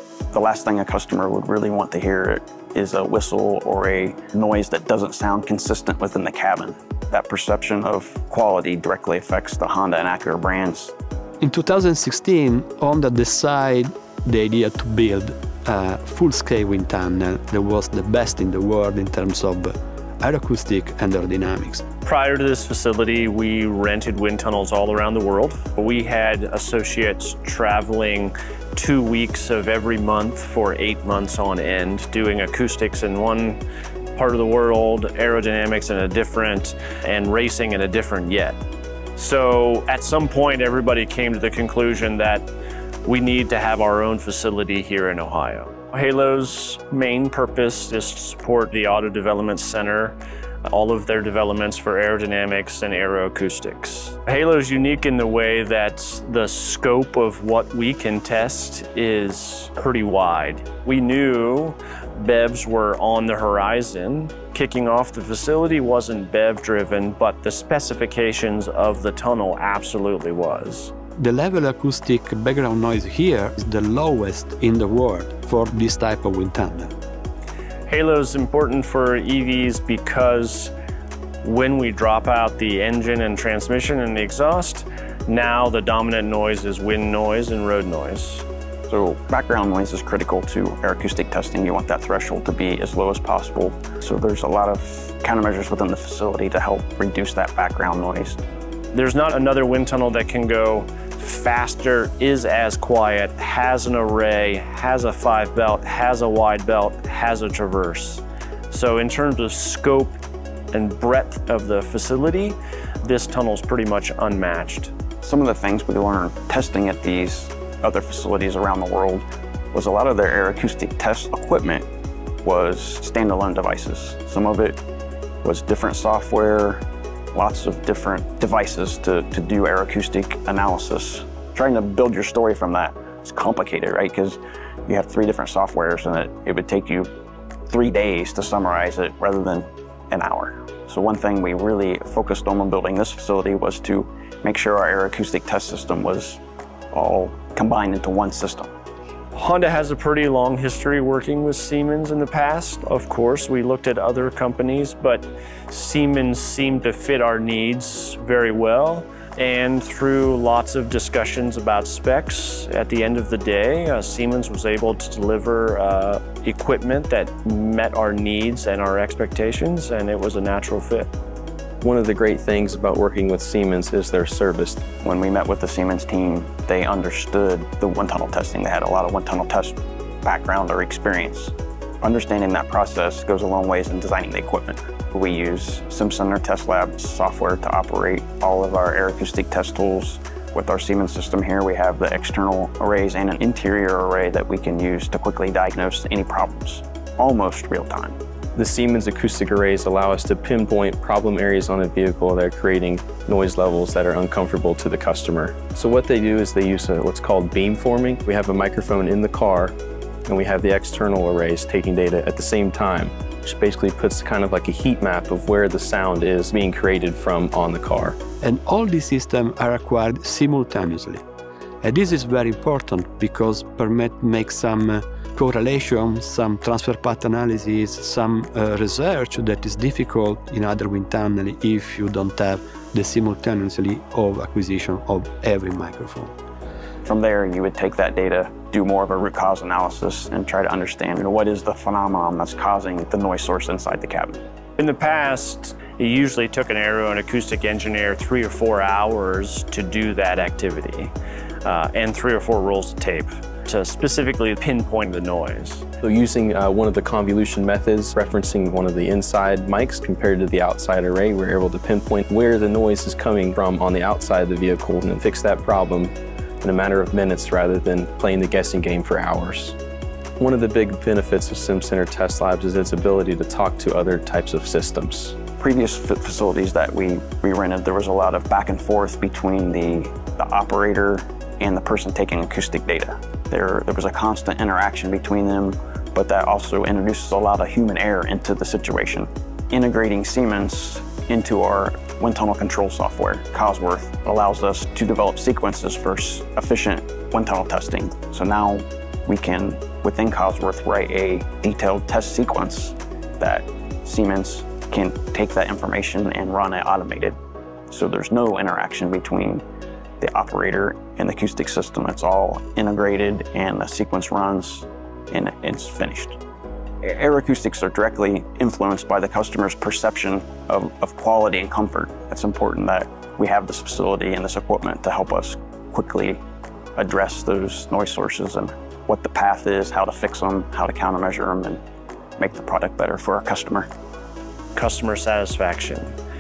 The last thing a customer would really want to hear is a whistle or a noise that doesn't sound consistent within the cabin. That perception of quality directly affects the Honda and Acura brands. In 2016, Honda decided the idea to build a full-scale wind tunnel that was the best in the world in terms of aeroacoustic and aerodynamics. Prior to this facility, we rented wind tunnels all around the world. We had associates traveling two weeks of every month for eight months on end, doing acoustics in one part of the world, aerodynamics in a different, and racing in a different yet. So at some point, everybody came to the conclusion that we need to have our own facility here in Ohio. Halo's main purpose is to support the Auto Development Center, all of their developments for aerodynamics and aeroacoustics. Halo is unique in the way that the scope of what we can test is pretty wide. We knew BEVs were on the horizon. Kicking off the facility wasn't BEV driven, but the specifications of the tunnel absolutely was. The level acoustic background noise here is the lowest in the world for this type of wind tunnel. Halo is important for EVs because when we drop out the engine and transmission and the exhaust, now the dominant noise is wind noise and road noise. So background noise is critical to aeroacoustic testing. You want that threshold to be as low as possible. So there's a lot of countermeasures within the facility to help reduce that background noise. There's not another wind tunnel that can go faster, is as quiet, has an array, has a five belt, has a wide belt, has a traverse. So in terms of scope and breadth of the facility, this tunnel is pretty much unmatched. Some of the things we learned testing at these other facilities around the world was a lot of their aeroacoustic test equipment was standalone devices. Some of it was different software, lots of different devices to, to do aeroacoustic analysis. Trying to build your story from that is complicated, right? Because you have three different softwares and it, it would take you three days to summarize it rather than an hour. So one thing we really focused on when building this facility was to make sure our aeroacoustic test system was all combined into one system. Honda has a pretty long history working with Siemens in the past. Of course, we looked at other companies, but Siemens seemed to fit our needs very well. And through lots of discussions about specs, at the end of the day, uh, Siemens was able to deliver uh, equipment that met our needs and our expectations, and it was a natural fit. One of the great things about working with Siemens is their service. When we met with the Siemens team, they understood the wind tunnel testing. They had a lot of wind tunnel test background or experience. Understanding that process goes a long ways in designing the equipment. We use Simcenter Testlab software to operate all of our aeroacoustic test tools. With our Siemens system here, we have the external arrays and an interior array that we can use to quickly diagnose any problems, almost real time. The Siemens acoustic arrays allow us to pinpoint problem areas on a vehicle that are creating noise levels that are uncomfortable to the customer. So what they do is they use a, what's called beamforming. We have a microphone in the car and we have the external arrays taking data at the same time, which basically puts kind of like a heat map of where the sound is being created from on the car. And all these systems are acquired simultaneously. And this is very important because permit makes some uh, correlation, some transfer path analysis, some uh, research that is difficult in other wind tunnel if you don't have the simultaneously of acquisition of every microphone. From there, you would take that data, do more of a root cause analysis, and try to understand you know, what is the phenomenon that's causing the noise source inside the cabin. In the past, it usually took an aero and acoustic engineer three or four hours to do that activity, uh, and three or four rolls of tape to specifically pinpoint the noise. So using uh, one of the convolution methods, referencing one of the inside mics compared to the outside array, we're able to pinpoint where the noise is coming from on the outside of the vehicle and fix that problem in a matter of minutes rather than playing the guessing game for hours. One of the big benefits of Simcenter Testlabs is its ability to talk to other types of systems. Previous facilities that we, we rented, there was a lot of back and forth between the, the operator and the person taking acoustic data. There, there was a constant interaction between them, but that also introduces a lot of human error into the situation. Integrating Siemens into our wind tunnel control software, Cosworth, allows us to develop sequences for efficient wind tunnel testing. So now we can, within Cosworth, write a detailed test sequence that Siemens can take that information and run it automated. So there's no interaction between the operator and the acoustic system. It's all integrated and the sequence runs and it's finished. Aeroacoustics are directly influenced by the customer's perception of, of quality and comfort. It's important that we have this facility and this equipment to help us quickly address those noise sources and what the path is, how to fix them, how to countermeasure them, and make the product better for our customer. Customer satisfaction.